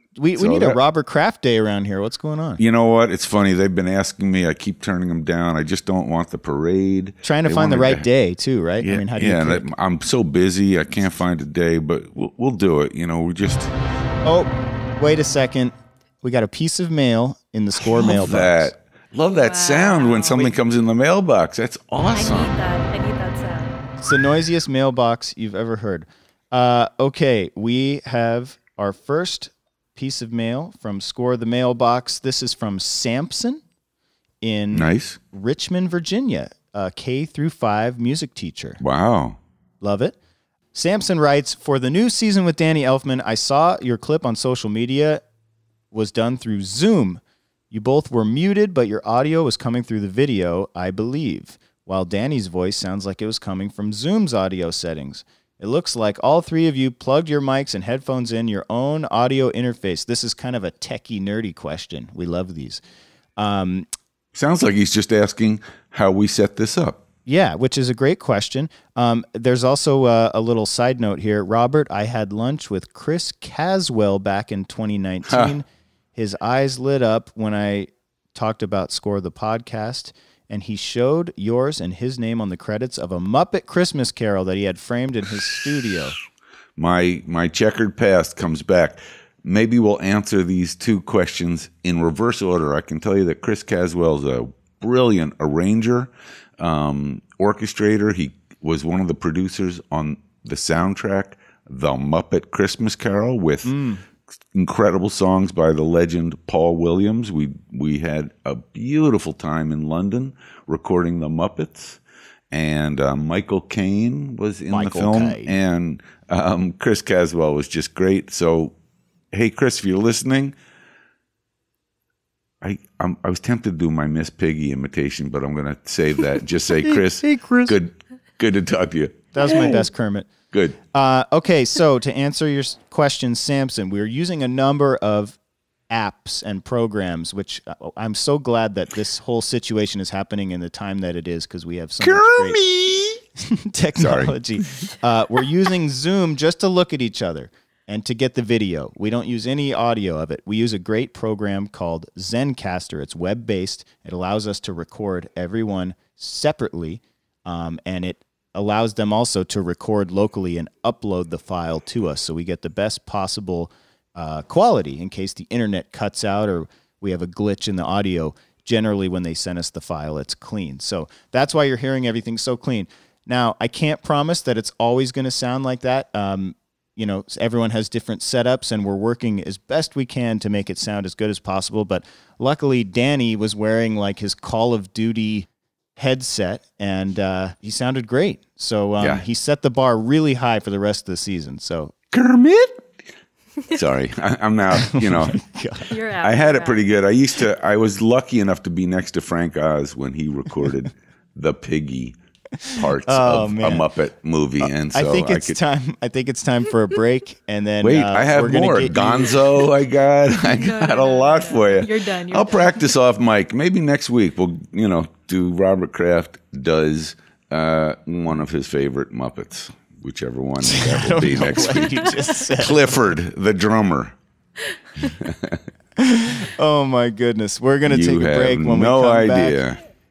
We, so we need that, a Robert Kraft Day around here. What's going on? You know what? It's funny. They've been asking me. I keep turning them down. I just don't want the parade. Trying to they find the right to, day too, right? Yeah, I mean, how do yeah, you? I'm so busy. I can't find a day, but we'll, we'll do it. You know, we just. Oh, wait a second. We got a piece of mail in the score Love mailbox. That. Love that wow. sound when something Wait. comes in the mailbox. That's awesome. I need that. I need that sound. It's the noisiest mailbox you've ever heard. Uh, okay, we have our first piece of mail from Score the Mailbox. This is from Sampson in nice Richmond, Virginia, a K through five music teacher. Wow. Love it. Samson writes For the new season with Danny Elfman, I saw your clip on social media was done through Zoom. You both were muted, but your audio was coming through the video, I believe, while Danny's voice sounds like it was coming from Zoom's audio settings. It looks like all three of you plugged your mics and headphones in your own audio interface. This is kind of a techie, nerdy question. We love these. Um, Sounds like he's just asking how we set this up. Yeah, which is a great question. Um, there's also a, a, little side note here. Robert, I had lunch with Chris Caswell back in 2019. His eyes lit up when I talked about Score the podcast, and he showed yours and his name on the credits of a Muppet Christmas Carol that he had framed in his studio. My my checkered past comes back. Maybe we'll answer these two questions in reverse order. I can tell you that Chris Caswell is a brilliant arranger, um, orchestrator. He was one of the producers on the soundtrack, The Muppet Christmas Carol, with mm incredible songs by the legend Paul Williams. We we had a beautiful time in London recording the Muppets, and uh, Michael Caine was in Michael the film, Caine. and um, Chris Caswell was just great. So, hey, Chris, if you're listening. I I'm, i was tempted to do my Miss Piggy imitation, but I'm going to save that. Just say, Chris, hey, Chris, good good to talk to you. That was my best Kermit. Good. Uh, okay, so to answer your question, Samson, we're using a number of apps and programs, which uh, I'm so glad that this whole situation is happening in the time that it is because we have so much great technology. Uh, we're using Zoom just to look at each other and to get the video. We don't use any audio of it. We use a great program called Zencastr. It's web based. It allows us to record everyone separately, um, and it allows them also to record locally and upload the file to us, so we get the best possible uh, quality in case the internet cuts out or we have a glitch in the audio. Generally, when they send us the file, it's clean. So that's why you're hearing everything so clean. Now, I can't promise that it's always going to sound like that. Um, you know, everyone has different setups, and we're working as best we can to make it sound as good as possible. But luckily, Danny was wearing like his Call of Duty headset, and uh, he sounded great. So um, Yeah. he set the bar really high for the rest of the season. So Kermit. Sorry, I, I'm now. You know, You're out. I had You're it pretty good. I used to. I was lucky enough to be next to Frank Oz when he recorded the piggy parts Oh, of man. a Muppet movie, and so I think it's could, time. I think it's time for a break, and then Wait, uh, I have we're gonna more. get you- Gonzo, I got, I got no, a lot no. for you. You're done, you're I'll done. practice off mic. Maybe next week we'll, you know, do Robert Kraft does uh, one of his favorite Muppets, whichever one that will be next week. you just said. Clifford, the drummer. Oh my goodness, we're gonna You take a break when no we come back. idea.